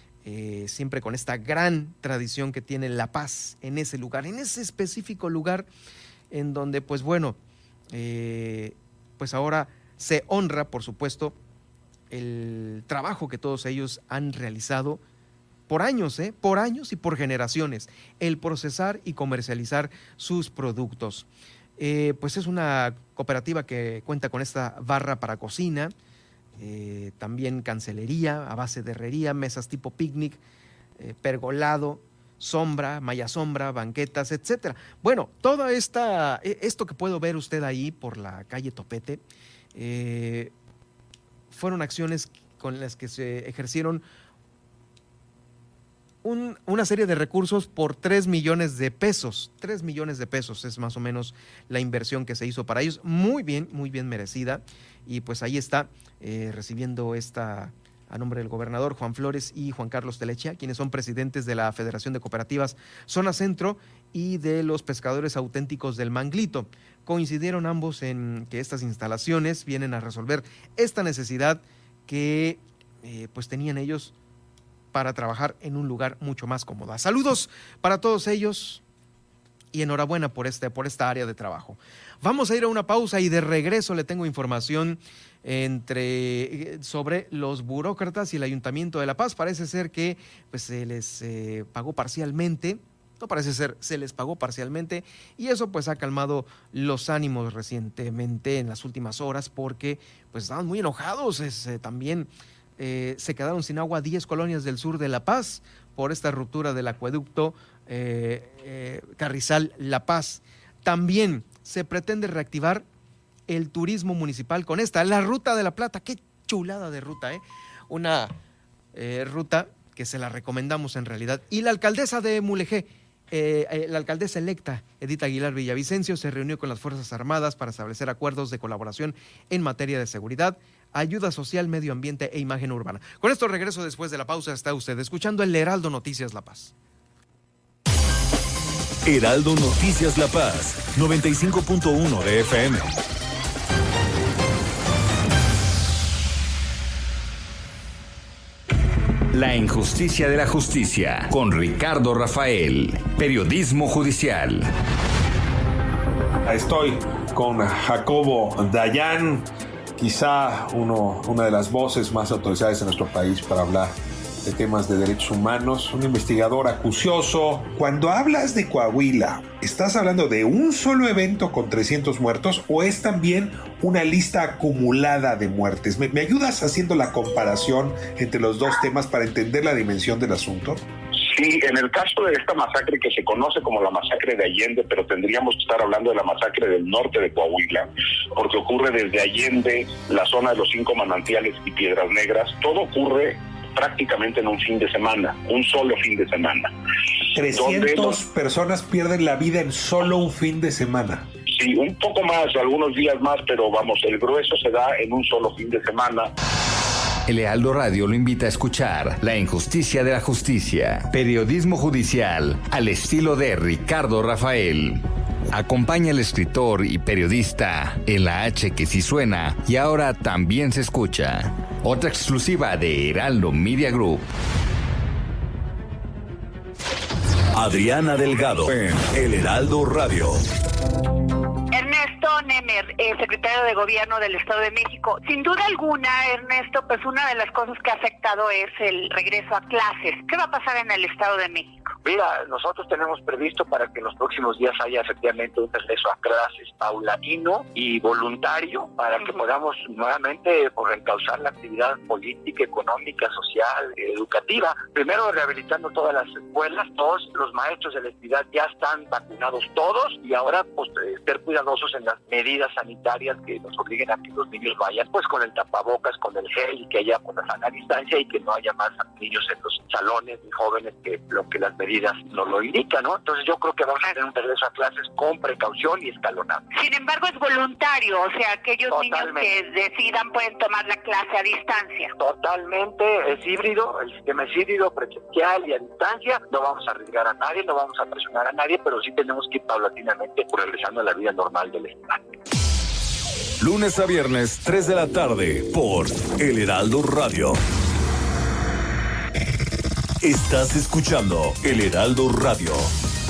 eh, siempre con esta gran tradición que tiene La Paz en ese lugar, en ese específico lugar en donde, pues bueno, eh, pues ahora se honra, por supuesto, el trabajo que todos ellos han realizado por años, ¿eh? por años y por generaciones, el procesar y comercializar sus productos. Eh, pues es una cooperativa que cuenta con esta barra para cocina, eh, también cancelería a base de herrería, mesas tipo picnic, eh, pergolado, sombra, malla sombra, banquetas, etcétera. Bueno, todo esta, e, esto que puedo ver usted ahí por la calle Topete, eh, fueron acciones con las que se ejercieron una serie de recursos por 3 millones de pesos. 3 millones de pesos es más o menos la inversión que se hizo para ellos. Muy bien, muy bien merecida. Y pues ahí está eh, recibiendo esta a nombre del gobernador Juan Flores y Juan Carlos Telechea, quienes son presidentes de la Federación de Cooperativas Zona Centro y de los pescadores auténticos del Manglito. Coincidieron ambos en que estas instalaciones vienen a resolver esta necesidad que eh, pues tenían ellos para trabajar en un lugar mucho más cómodo. Saludos para todos ellos y enhorabuena por, este, por esta área de trabajo. Vamos a ir a una pausa y de regreso le tengo información entre, sobre los burócratas y el Ayuntamiento de La Paz. Parece ser que pues, se les eh, pagó parcialmente. No parece ser, se les pagó parcialmente y eso pues ha calmado los ánimos recientemente en las últimas horas porque pues estaban muy enojados eh, también eh, se quedaron sin agua 10 colonias del sur de La Paz por esta ruptura del acueducto eh, eh, Carrizal La Paz. También se pretende reactivar el turismo municipal con esta, la Ruta de la Plata. Qué chulada de ruta, ¿eh? Una ruta que se la recomendamos en realidad. Y la alcaldesa de Mulegé, la alcaldesa electa, Edith Aguilar Villavicencio, se reunió con las Fuerzas Armadas para establecer acuerdos de colaboración en materia de seguridad ayuda social, medio ambiente e imagen urbana. Con esto regreso después de la pausa. Está usted escuchando el Heraldo Noticias La Paz. Heraldo Noticias La Paz, 95.1 de FM. La injusticia de la justicia con Ricardo Rafael, periodismo judicial. Estoy con Jacobo Dayan quizá uno, una de las voces más autorizadas en nuestro país para hablar de temas de derechos humanos, un investigador acucioso. Cuando hablas de Coahuila, ¿estás hablando de un solo evento con 300 muertos o es también una lista acumulada de muertes? ¿Me, me ayudas haciendo la comparación entre los dos temas para entender la dimensión del asunto? Sí, en el caso de esta masacre que se conoce como la masacre de Allende, pero tendríamos que estar hablando de la masacre del norte de Coahuila, porque ocurre desde Allende, la zona de los cinco manantiales y Piedras Negras, todo ocurre prácticamente en un fin de semana, un solo fin de semana. 300 personas pierden la vida en solo un fin de semana. Sí, un poco más, algunos días más, pero vamos, el grueso se da en un solo fin de semana. El Lealdo Radio lo invita a escuchar La injusticia de la justicia, periodismo judicial al estilo de Ricardo Rafael. Acompaña al escritor y periodista en la H que sí suena y ahora también se escucha. Otra exclusiva de Heraldo Media Group. Adriana Delgado en El Heraldo Radio. Nemer, el secretario de Gobierno del Estado de México. Sin duda alguna, Ernesto, pues una de las cosas que ha afectado es el regreso a clases. ¿Qué va a pasar en el Estado de México? Mira, nosotros tenemos previsto para que en los próximos días haya efectivamente un regreso a clases paulatino y voluntario para que podamos nuevamente pues, reencauzar la actividad política, económica, social, educativa. Primero rehabilitando todas las escuelas, todos los maestros de la entidad ya están vacunados todos y ahora pues ser cuidadosos en medidas sanitarias que nos obliguen a que los niños vayan pues con el tapabocas, con el gel y que haya pues, la sana distancia y que no haya más niños en los salones ni jóvenes que lo que las medidas no lo indica, ¿no? Entonces yo creo que vamos a tener un regreso a clases con precaución y escalonado. Sin embargo, es voluntario, o sea, aquellos niños que decidan pueden tomar la clase a distancia. Totalmente, es híbrido, el sistema es híbrido, presencial y a distancia. No vamos a arriesgar a nadie, no vamos a presionar a nadie, pero sí tenemos que ir paulatinamente regresando a la vida normal del Estado. Lunes a viernes, 3 de la tarde, por El Heraldo Radio. Estás escuchando El Heraldo Radio.